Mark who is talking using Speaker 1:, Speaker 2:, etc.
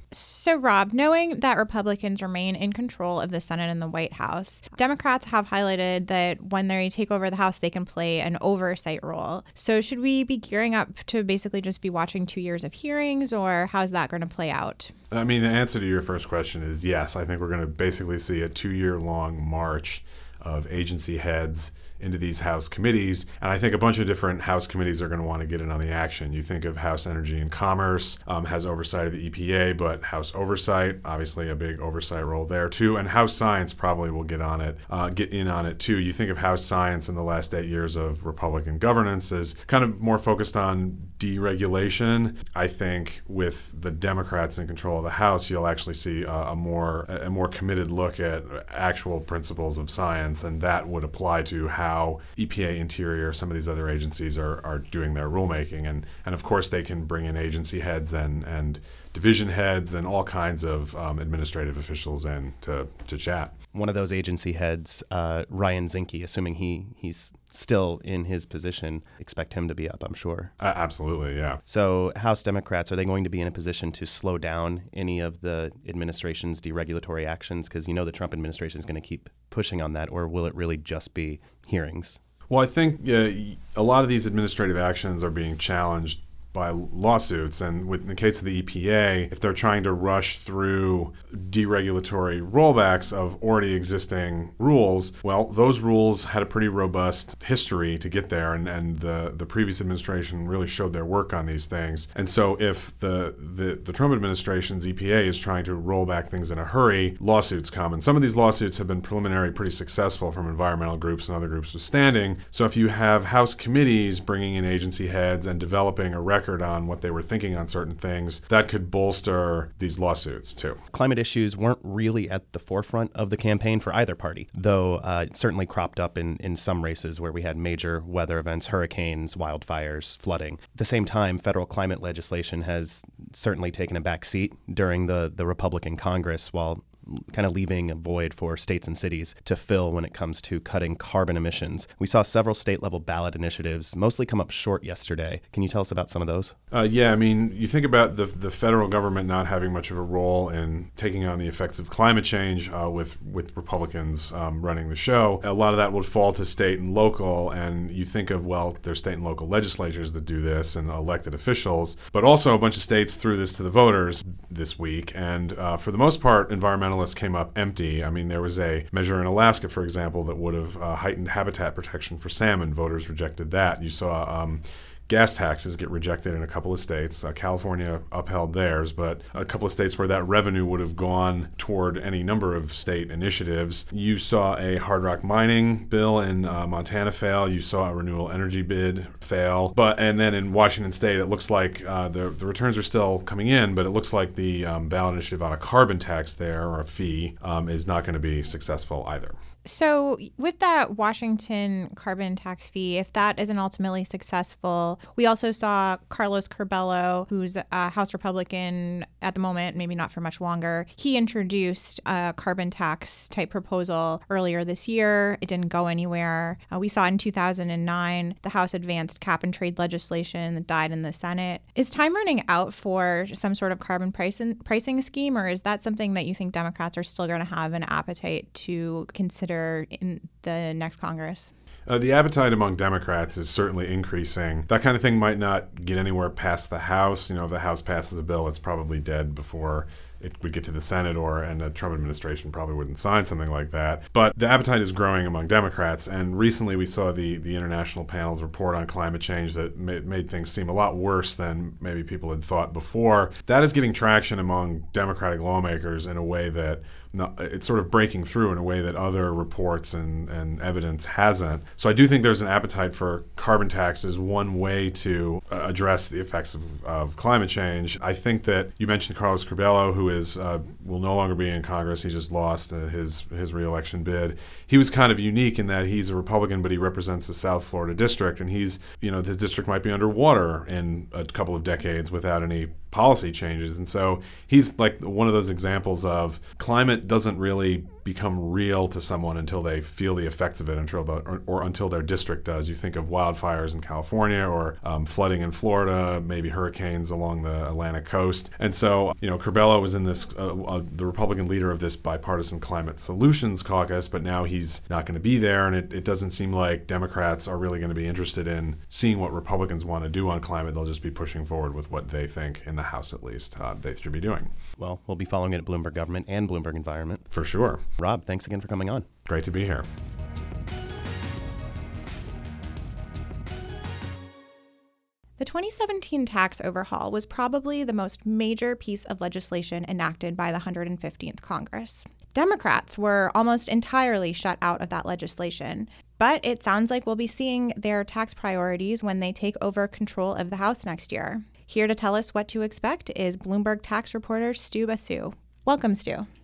Speaker 1: So, Rob, knowing that Republicans remain in control of the Senate and the White House, Democrats have highlighted that when they take over the House, they can play an oversight role. So, should we be gearing up to basically just be watching two years of hearings, or how's that going to play out?
Speaker 2: I mean, the answer to your first question is yes. I think we're going to basically see a two year long march of agency heads into these House committees. And I think a bunch of different House committees are going to want to get in on the action. You think of House Energy and Commerce um, has oversight of the EPA, but House Oversight, obviously a big oversight role there too. And House Science probably will get on it, uh, get in on it too. You think of House Science in the last eight years of Republican governance as kind of more focused on deregulation. I think with the Democrats in control of the House, you'll actually see a, a more a more committed look at actual principles of science, and that would apply to how how EPA, Interior, some of these other agencies are, are doing their rulemaking. And, and of course, they can bring in agency heads and, and division heads and all kinds of um, administrative officials in to, to chat.
Speaker 3: One of those agency heads, uh, Ryan Zinke, assuming he, he's still in his position, expect him to be up, I'm sure.
Speaker 2: Uh, absolutely, yeah.
Speaker 3: So, House Democrats, are they going to be in a position to slow down any of the administration's deregulatory actions? Because you know the Trump administration is going to keep pushing on that, or will it really just be hearings?
Speaker 2: Well, I think uh, a lot of these administrative actions are being challenged by lawsuits. And with, in the case of the EPA, if they're trying to rush through deregulatory rollbacks of already existing rules, well, those rules had a pretty robust history to get there, and, and the, the previous administration really showed their work on these things. And so if the, the, the Trump administration's EPA is trying to roll back things in a hurry, lawsuits come. And some of these lawsuits have been preliminary pretty successful from environmental groups and other groups of standing. So if you have House committees bringing in agency heads and developing a record record on what they were thinking on certain things, that could bolster these lawsuits too.
Speaker 3: Climate issues weren't really at the forefront of the campaign for either party, though uh, it certainly cropped up in, in some races where we had major weather events, hurricanes, wildfires, flooding. At the same time, federal climate legislation has certainly taken a back seat during the, the Republican Congress, while kind of leaving a void for states and cities to fill when it comes to cutting carbon emissions. We saw several state level ballot initiatives mostly come up short yesterday. Can you tell us about some of those?
Speaker 2: Uh, yeah, I mean, you think about the, the federal government not having much of a role in taking on the effects of climate change uh, with, with Republicans um, running the show. A lot of that would fall to state and local, and you think of, well, there's state and local legislatures that do this and elected officials, but also a bunch of states threw this to the voters this week. And uh, for the most part, environmental environmentalists came up empty. I mean, there was a measure in Alaska, for example, that would have uh, heightened habitat protection for salmon. Voters rejected that. You saw um, gas taxes get rejected in a couple of states. Uh, California upheld theirs, but a couple of states where that revenue would have gone toward any number of state initiatives. You saw a hard rock mining bill in uh, Montana fail. You saw a renewable energy bid fail. But and then in Washington State, it looks like uh, the the returns are still coming in, but it looks like the um, ballot initiative on a carbon tax there or a fee um, is not going to be successful either.
Speaker 1: So, with that Washington carbon tax fee, if that isn't ultimately successful, we also saw Carlos Curbelo, who's a House Republican at the moment, maybe not for much longer. He introduced a carbon tax type proposal earlier this year. It didn't go anywhere. Uh, we saw in 2009 the House advanced cap and trade legislation that died in the Senate. Is time running out for some sort of carbon pricing, pricing scheme, or is that something that you think Democrats are still going to have an appetite to consider? Consider in the next Congress?
Speaker 2: Uh, the appetite among Democrats is certainly increasing. That kind of thing might not get anywhere past the House. You know, if the House passes a bill, it's probably dead before it would get to the Senate or and the Trump administration probably wouldn't sign something like that. But the appetite is growing among Democrats, and recently we saw the the international panel's report on climate change that made, made things seem a lot worse than maybe people had thought before. That is getting traction among Democratic lawmakers in a way that not, it's sort of breaking through in a way that other reports and, and evidence hasn't. So I do think there's an appetite for carbon tax as one way to uh, address the effects of, of climate change. I think that you mentioned Carlos Curbelo, who is uh, will no longer be in Congress. He just lost uh, his his reelection bid. He was kind of unique in that he's a Republican, but he represents the South Florida district, and he's you know his district might be underwater in a couple of decades without any policy changes. And so he's like one of those examples of climate doesn't really become real to someone until they feel the effects of it, until the, or, or until their district does. You think of wildfires in California or um, flooding in Florida, maybe hurricanes along the Atlantic coast. And so, you know, Curbelo was in this, uh, uh, the Republican leader of this bipartisan climate solutions caucus, but now he's not going to be there. And it, it doesn't seem like Democrats are really going to be interested in seeing what Republicans want to do on climate. They'll just be pushing forward with what they think, in the House at least, uh, they should be doing.
Speaker 3: Well, we'll be following it at Bloomberg Government and Bloomberg Environment.
Speaker 2: For sure.
Speaker 3: Rob, thanks again for coming on.
Speaker 2: Great to be here.
Speaker 1: The 2017 tax overhaul was probably the most major piece of legislation enacted by the 115th Congress. Democrats were almost entirely shut out of that legislation, but it sounds like we'll be seeing their tax priorities when they take over control of the House next year. Here to tell us what to expect is Bloomberg tax reporter Stu Basu. Welcome, Stu.